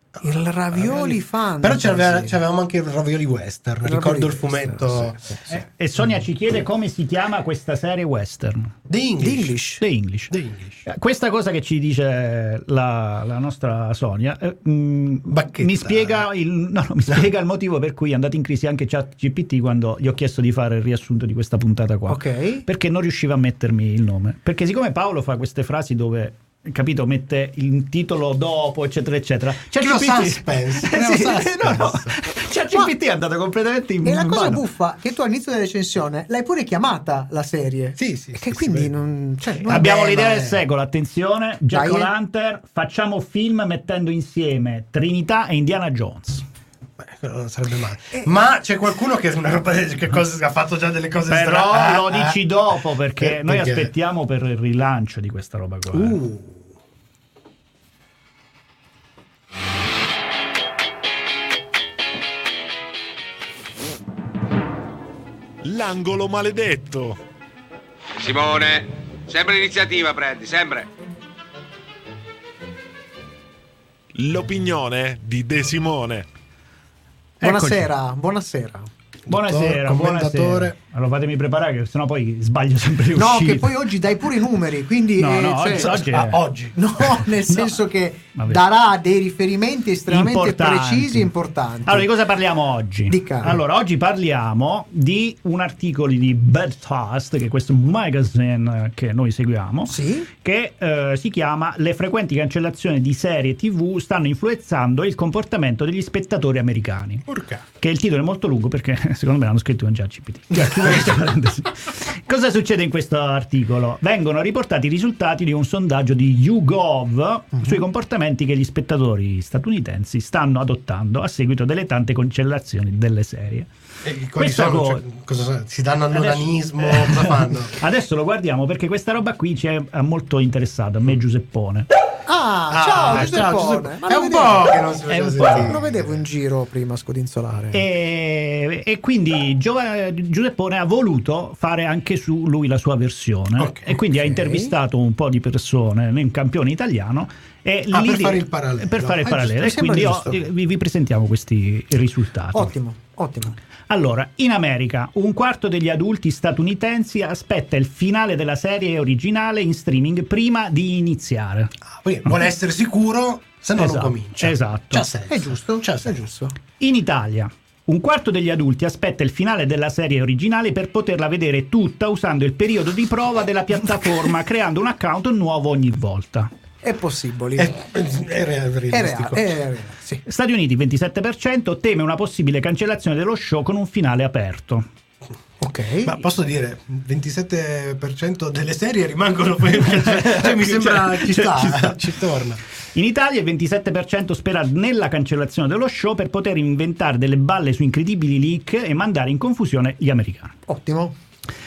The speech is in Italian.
Il ravioli fantasy. Però c'aveva- c'avevamo anche il ravioli western, Il ricordo il ravioli fumetto western, sì, sì, sì. Eh, e Sonia ci chiede come si chiama questa serie western. The English. The English. The English. The English. Eh, Questa cosa che ci dice la, la nostra Sonia eh, Bacchetta. mi, spiega il, no, no, mi spiega il motivo per cui è andato in crisi anche ChatGPT quando gli ho chiesto di fare il riassunto di questa puntata qua. Ok. Perché non riusciva a mettermi il nome. Perché siccome Paolo fa queste frasi dove capito, mette il titolo dopo, eccetera, eccetera. Creo suspense, creo Sì, suspense. no, no. ChatGPT è andata completamente in E la cosa vano. buffa che tu all'inizio della recensione l'hai pure chiamata la serie. Sì, sì, E sì, che sì, quindi sì. non, cioè, non- Abbiamo Vabbè, l'idea del è- secolo, attenzione, Jack eh. O'Lantern, facciamo film mettendo insieme Trinità e Indiana Jones. Non sarebbe male. Ma c'è qualcuno che, una roba che cosa- ha fatto già delle cose Però strane. lo Ah, dici dopo perché Eh, noi perché? aspettiamo per il rilancio di questa roba qua. eh. Uh. L'angolo maledetto. Simone, sempre l'iniziativa prendi, sempre. L'opinione di De Simone. Buonasera, buonasera. Buonasera, buonasera. Allora fatemi preparare, che sennò poi sbaglio sempre le No, uscite. che poi oggi dai pure i numeri, quindi... No, eh, no, cioè- oggi- oggi- Ah, oggi. No, nel senso che Vabbè. darà dei riferimenti estremamente Importanti. precisi e importanti. Allora, di cosa parliamo oggi? Dica. Allora, oggi parliamo di un articolo di Bedfast, che è questo magazine che noi seguiamo, Sì? che eh, si chiama Le frequenti cancellazioni di serie TV stanno influenzando il comportamento degli spettatori americani. Urca. Che il titolo è molto lungo perché secondo me l'hanno scritto con. Chiudo questa parentesi. Cosa succede in questo articolo? Vengono riportati i risultati di un sondaggio di YouGov sui comportamenti che gli spettatori statunitensi stanno adottando a seguito delle tante cancellazioni delle serie. E Questa sono? co- Cioè, cosa sono? si danno Adesso- cosa fanno? Adesso lo guardiamo perché questa roba qui ci è è molto interessato, a me Giuseppone. Ah, Ah, ciao, ciao, Giuseppone. Giuseppe. Ma È lo un vedevo- po' che non si faceva. Lo vedevo in giro prima scodinzolare. E, e quindi Giova- Giuseppone ha voluto fare anche su lui la sua versione Ok, e quindi ha ok. intervistato un po' di persone nel campione italiano e Ah, per fare il parallelo. per fare il Ah, parallelo. giusto, e quindi giusto. vi, vi presentiamo questi risultati Ottimo, ottimo. Allora in America un quarto degli adulti statunitensi aspetta il finale della serie originale in streaming prima di iniziare Ah, vuole essere sicuro, se no Esatto, non comincia. esatto. È giusto? È giusto. In Italia, un quarto degli adulti aspetta il finale della serie originale per poterla vedere tutta usando il periodo di prova della piattaforma, creando un account nuovo ogni volta. È possibile. È, è, è È realistico. reale, è reale, sì. Stati Uniti 27% teme una possibile cancellazione dello show con un finale aperto. Ok. Ma posso dire, 27% delle serie rimangono poi cioè, mi sembra ci sta, Ci sta. ci torna. In Italia il 27% spera nella cancellazione dello show per poter inventare delle balle su incredibili leak e mandare in confusione gli americani. Ottimo.